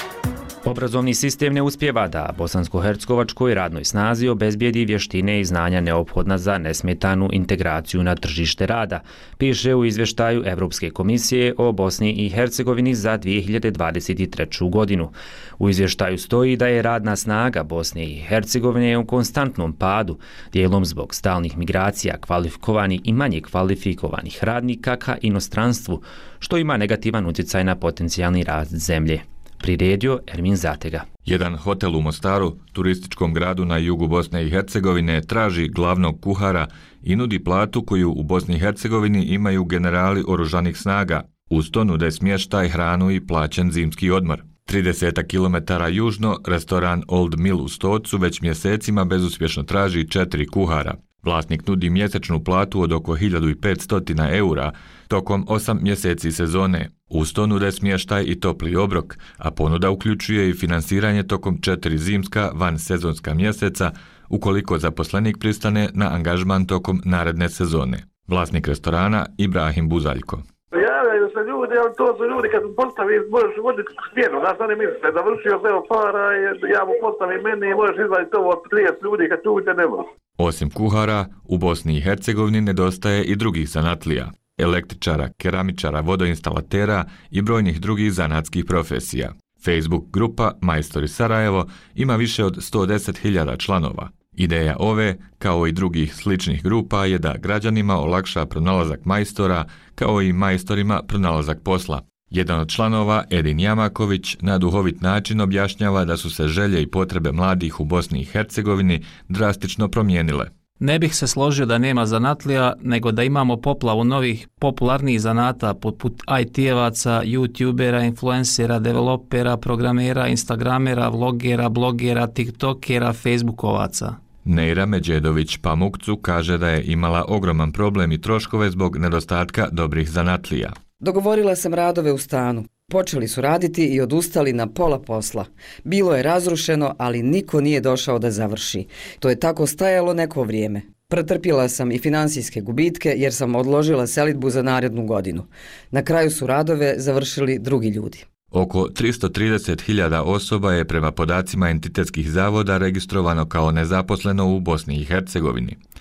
Obrazovni sistem ne uspjeva da bosansko-hercegovačkoj radnoj snazi obezbijedi vještine i znanja neophodna za nesmetanu integraciju na tržište rada, piše u izvještaju Evropske komisije o Bosni i Hercegovini za 2023. godinu. U izvještaju stoji da je radna snaga Bosne i Hercegovine u konstantnom padu, dijelom zbog stalnih migracija kvalifikovani i manje kvalifikovanih radnika ka inostranstvu, što ima negativan utjecaj na potencijalni rast zemlje priredio Ermin Zatega. Jedan hotel u Mostaru, turističkom gradu na jugu Bosne i Hercegovine, traži glavnog kuhara i nudi platu koju u Bosni i Hercegovini imaju generali oružanih snaga. Uz to nude smještaj, hranu i plaćen zimski odmor. 30 km južno, restoran Old Mill u Stocu već mjesecima bezuspješno traži četiri kuhara. Vlasnik nudi mjesečnu platu od oko 1500 eura tokom 8 mjeseci sezone. Uz to nude smještaj i topli obrok, a ponuda uključuje i finansiranje tokom četiri zimska van sezonska mjeseca ukoliko zaposlenik pristane na angažman tokom naredne sezone. Vlasnik restorana Ibrahim Buzaljko. Javljaju se ljudi, ali to su ljudi kad postavi, možeš voditi smjenu, znaš, oni misle, završio se para, ja mu postavim meni i možeš izvaditi ovo od 30 ljudi kad tu ne može. Osim kuhara, u Bosni i Hercegovini nedostaje i drugih zanatlija, električara, keramičara, vodoinstalatera i brojnih drugih zanatskih profesija. Facebook grupa Majstori Sarajevo ima više od 110.000 članova. Ideja ove, kao i drugih sličnih grupa, je da građanima olakša pronalazak majstora, kao i majstorima pronalazak posla. Jedan od članova, Edin Jamaković, na duhovit način objašnjava da su se želje i potrebe mladih u Bosni i Hercegovini drastično promijenile. Ne bih se složio da nema zanatlija, nego da imamo poplavu novih popularnih zanata poput IT-evaca, youtubera, influencera, developera, programera, instagramera, vlogera, blogera, tiktokera, facebookovaca. Neira Međedović Pamukcu kaže da je imala ogroman problem i troškove zbog nedostatka dobrih zanatlija. Dogovorila sam radove u stanu. Počeli su raditi i odustali na pola posla. Bilo je razrušeno, ali niko nije došao da završi. To je tako stajalo neko vrijeme. Pretrpila sam i finansijske gubitke jer sam odložila selitbu za narednu godinu. Na kraju su radove završili drugi ljudi. Oko 330.000 osoba je prema podacima entitetskih zavoda registrovano kao nezaposleno u Bosni i Hercegovini.